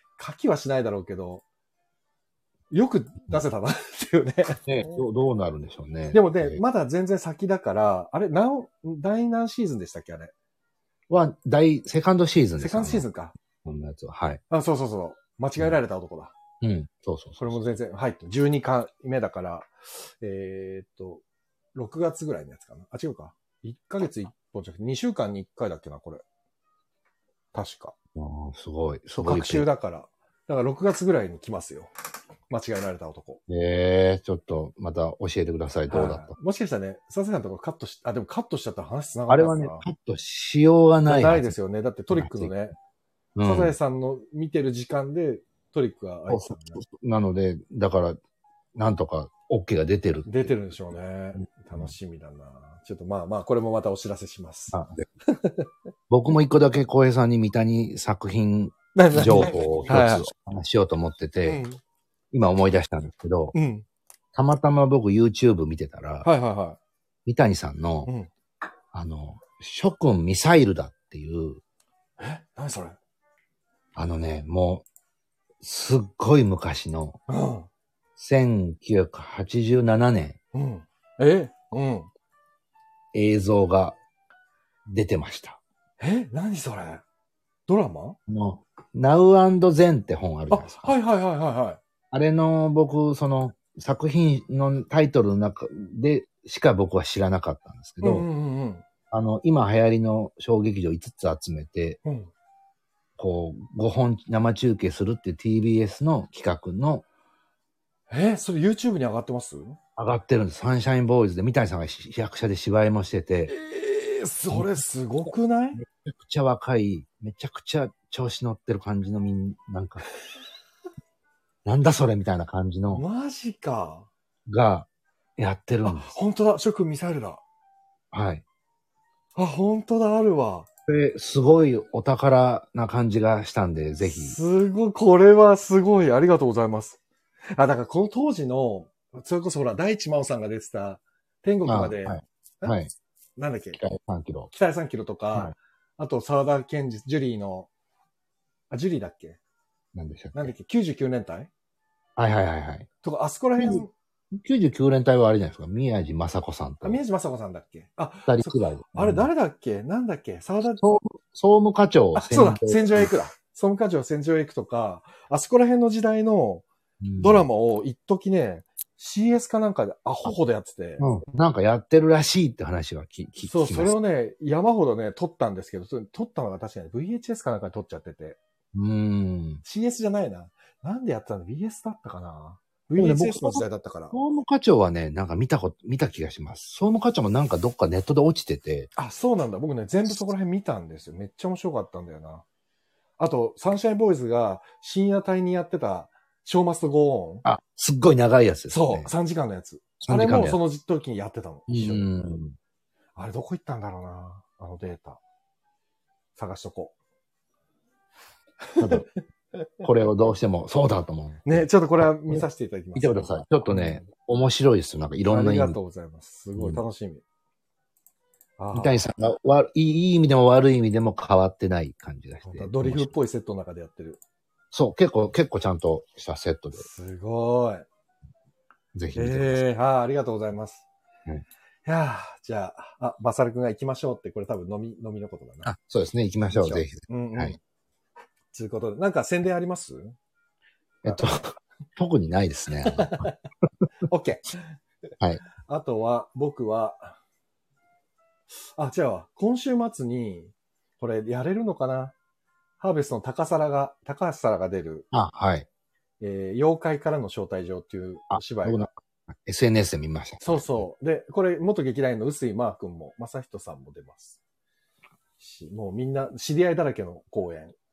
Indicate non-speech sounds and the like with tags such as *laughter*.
書きはしないだろうけど、よく出せたなっていうね。ね、どうどうなるんでしょうね。 *laughs* でもね、えーまだ全然先だから、あれ、何、第何シーズンでしたっけあれ。は、第、セカンドシーズンでセすカンドシーズン。ンか。こんなやつは。はい。あ、そうそうそう。間違えられた男だ。うん。そうそうそそれう。も全然入って、12回目だから、えーっと、6月ぐらいのやつかな。あ、違うか。1ヶ月1本じゃなくて、2週間に1回だっけな、これ。確か。あーすごい。すごい。学習だから。だから6月ぐらいに来ますよ。間違えられた男。ええちょっと、また教えてください。どうだったはいもしかしたらね、サセさんのところカットし、あ、でもカットしちゃったら話つながあれらはないねか、カットしようがなない。。ないですすよね。だってトリックのね、うサザエん。さんの見てる時間でトリックがあいつそにうなので、だから、なんとか、OK が出てる。出てるんでしょうね。楽しみだな。ちょっとまあまあ、これもまたお知らせします。あで *laughs* 僕も一個だけ浩平さんに三谷作品な情報を一はいはいつお話ししようと思ってて、うん今思い出したんですけど、うん。たまたま僕 YouTube 見てたら、はいはいは三谷さんの、うんあの、諸君ミサイルだっていい。う、え何それあのね、もう、すっごい昔の、うん。 1987年うん。えうん。映像が出てました。え何それドラマあの、Now and Then って本あるじあ、ゃないですか。はいはいはいはいはあれの僕、その作品のタイトルの中でしか僕は知らなかったんですけい。うど、んうんうんあの、今流行りの小劇場5つ集めて、うん。うん。こう、5本生中継するっていう TBS の企画のえそれ YouTube に上がってます上がってるんです。サンシャインボーイズで三谷さんが役者で芝居もしてて、めえー、それすごくないちゃくちゃ若い、めちゃくちゃ調子乗ってる感じのみんなんか、なんだそれみたいな感じのマジか。がやってるんです。本当だ、諸君ミサイルだ。はい。あ、本当だ、あるわ。これ、すごいお宝な感じがしたんで、ぜひ。すごい、これはすごい。ありがとうございます。あ、だからこの当時の、それこそほら、大地真央さんが出てた、天国まで、あはい。はい。なんだっけ、北へ3キロ。北へ3キロとか、はいあと沢田健二、ジュリーの、あ、ジュリーだっけなんでしたっけなんだっけ ?99 年代はいはいはいはい。とか、あそこら辺、うん99連隊はあれじゃないですか。宮地雅子さんとあ宮地雅子さんだっけあ、二人くらい。あれ誰だっけなんだっけ沢田、総総務課長あ、そうだ、選戦場へ行くだ。総務課長戦場へ行くとか、あそこら辺の時代の、ドラマ。マを一時ね、CS かなんかでアホほどやってて、うん。なんかやってるらしいって話は聞き、聞きそう、ましたそれをね、山ほどね、撮ったんですけど、それ撮ったのが確かに VHS かなんかで撮っちゃってて、うん。 CS じゃないな。なんでやってたの ?BS だったかなもね ?VHS 僕の時代だったから総。務課長はね、なんか見たこと、見た気がします。総務課長もなんかどっかネットで落ちてて、あ、そうなんだ。僕ね、全部そこら辺見たんですよ。めっちゃ面白かったんだよな。あと、サンシャインボーイズが深夜帯にやってた、ショーマストゴーン。あ、すっごい長いやつですそねう、。3時間のやつ。 3あれ時間もでその時にやってたの。一緒うに。ん。あれどこ行ったんだろうな。あのデータ。探しとこちょっとこれをどうしても、そうだと思う。う。 *laughs* ね、ちょっとこれは見させていただきます。見てください。ちょっとね、面白いですよ。なんかいろんなあ意りが味と。うございます。すごい楽しみ。ああ三谷さんがわいいいい意味でも悪い意味でも変わってない感じがし本て当。ドリフっい。ぽいセットの中でやってる。そう、結構、結構ちゃんとしたセットで、すごい。ぜひ見てください。ええああ、ありがとうございます。はいいやあじゃあ、あ、バサル君が行きましょうって、これ多分飲み、飲みのことだな。あ、そうですね。行きましょ行う。きましょぜひ。うんうん。はいということで、なんか宣伝ありますえっと、 *laughs* 特にないですね。 ?OK。はい。あとは、僕は、あ、違うわ。今週末に、これやれるのかなハーベストの高皿が、高橋皿が出る、あ、はい。えー妖怪からの招待状っていうあ、お芝居僕がの SNS で見ました。そうそう。で、これ、元劇団員の臼井マー君も、正人さんも出ます。しもうみんな知り合いだらけの公演。